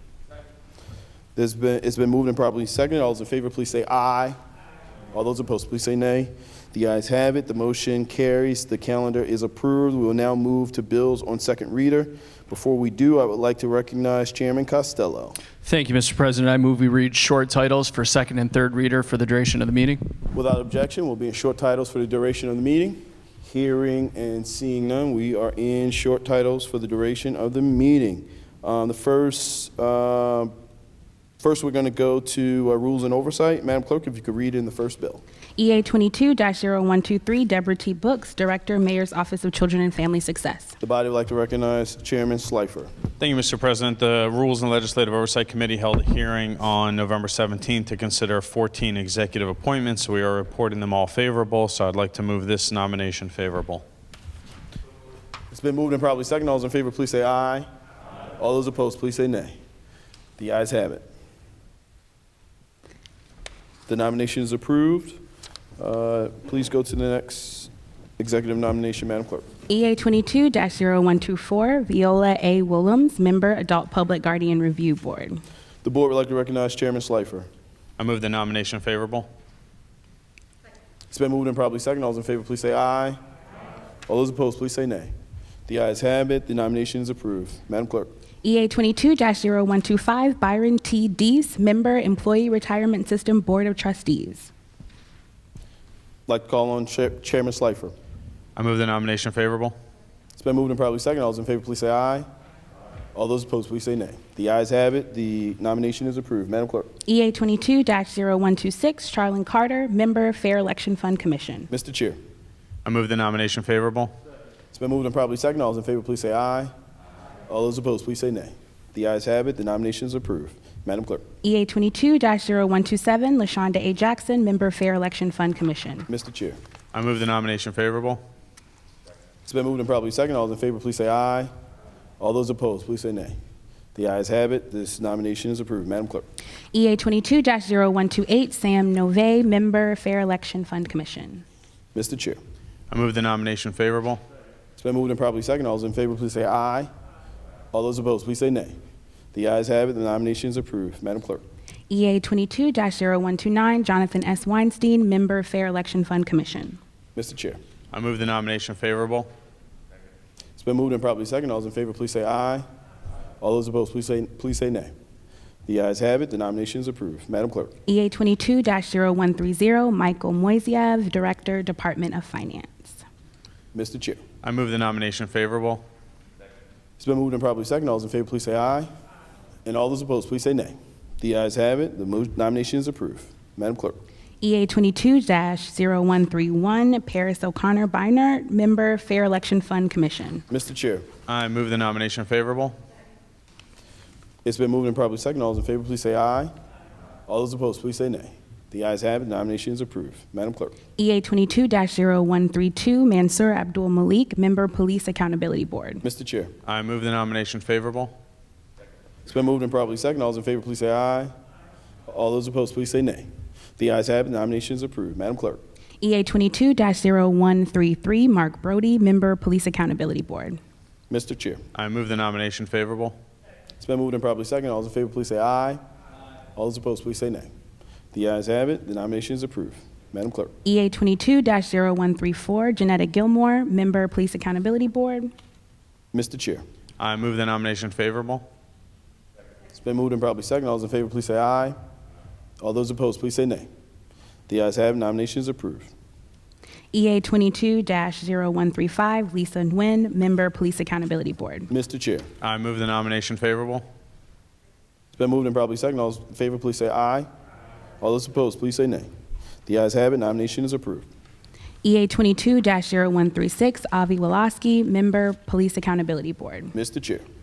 There's been, it's been moved and properly seconded. All those in favor, please say aye. All those opposed, please say nay. The ayes have it. The motion carries. The calendar is approved. We will now move to bills on second reader. Before we do, I would like to recognize Chairman Costello. Thank you, Mr. President. I move we read short titles for second and third reader for the duration of the meeting. Without objection, we'll be in short titles for the duration of the meeting. Hearing and seeing none, we are in short titles for the duration of the meeting. Um, The first, uh, first, we're going to go to uh, Rules and Oversight. Madam Clerk, if you could read in the first bill. EA 22-0123, Deborah T. Books, Director, Mayor's Office of Children and Family Success. The body would like to recognize Chairman Schleifer. Thank you, Mr. President. The Rules and Legislative Oversight Committee held a hearing on November 17th to consider 14 executive appointments. We are reporting them all favorable, so I'd like to move this nomination favorable. It's been moved and probably second. All those in favor, please say aye. All those opposed, please say nay. The ayes have it. The nomination is approved. Uh, Please go to the next executive nomination, Madam Clerk. EA 22-0124, Viola A. Willems, Member, Adult Public Guardian Review Board. The board would like to recognize Chairman Schleifer. I move the nomination favorable. It's been moved and probably second. All those in favor, please say aye. All those opposed, please say nay. The ayes have it. The nomination is approved. Madam Clerk. EA 22-0125, Byron T. Dees, Member, Employee Retirement System Board of Trustees. I'd like to call on Chair- Chairman Schleifer. I move the nomination favorable. It's been moved and probably second. All those in favor, please say aye. All those opposed, please say nay. The ayes have it. The nomination is approved. Madam Clerk. EA 22-0126, Charlene Carter, Member, Fair Election Fund Commission. Mr. Chair. I move the nomination favorable. It's been moved and probably second. All those in favor, please say aye. All those opposed, please say nay. The ayes have it. The nomination is approved. Madam Clerk. EA 22-0127, LaShonda A. Jackson, Member, Fair Election Fund Commission. Mr. Chair. I move the nomination favorable. It's been moved and probably second. All those in favor, please say aye. All those opposed, please say nay. The ayes have it. This nomination is approved. Madam Clerk. EA 22-0128, Sam Nove, Member, Fair Election Fund Commission. Mr. Chair. I move the nomination favorable. It's been moved and probably second. All those in favor, please say aye. All those opposed, please say nay. The ayes have it. The nomination is approved. Madam Clerk. EA 22-0129, Jonathan S. Weinstein, Member, Fair Election Fund Commission. Mr. Chair. I move the nomination favorable. It's been moved and properly second. All those in favor, please say aye. All those opposed, please say, please say nay. The ayes have it. The nomination is approved. Madam Clerk. EA 22-0130, Michael Moiseev, Director, Department of Finance. Mr. Chair. I move the nomination favorable. It's been moved and properly second. All those in favor, please say aye. And all those opposed, please say nay. The ayes have it. The mo- nomination is approved. Madam Clerk. EA 22-0131, Paris O'Connor Beinart, Member, Fair Election Fund Commission. Mr. Chair. I move the nomination favorable. It's been moved and properly second. All those in favor, please say aye. All those opposed, please say nay. The ayes have it. The nomination is approved. Madam Clerk. EA 22-0132, Mansour Abdul Malik, Member, Police Accountability Board. Mr. Chair. I move the nomination favorable. It's been moved and properly second. All those in favor, please say aye. All those opposed, please say nay. The ayes have it. The nomination is approved. Madam Clerk. EA 22-0133, Mark Brody, Member, Police Accountability Board. Mr. Chair. I move the nomination favorable. It's been moved and properly second. All those in favor, please say aye. All those opposed, please say nay. The ayes have it. The nomination is approved. Madam Clerk. EA 22-0134, Janetta Gilmore, Member, Police Accountability Board. Mr. Chair. I move the nomination favorable. It's been moved and properly second. All those in favor, please say aye. All those opposed, please say nay. The ayes have it. Nomination is approved. EA 22-0135, Lisa Nguyen, Member, Police Accountability Board. Mr. Chair. I move the nomination favorable. It's been moved and properly second. All those in favor, please say aye. All those opposed, please say nay. The ayes have it. Nomination is approved. EA 22-0136, Avi Woloski, Member, Police Accountability Board. Mr. Chair.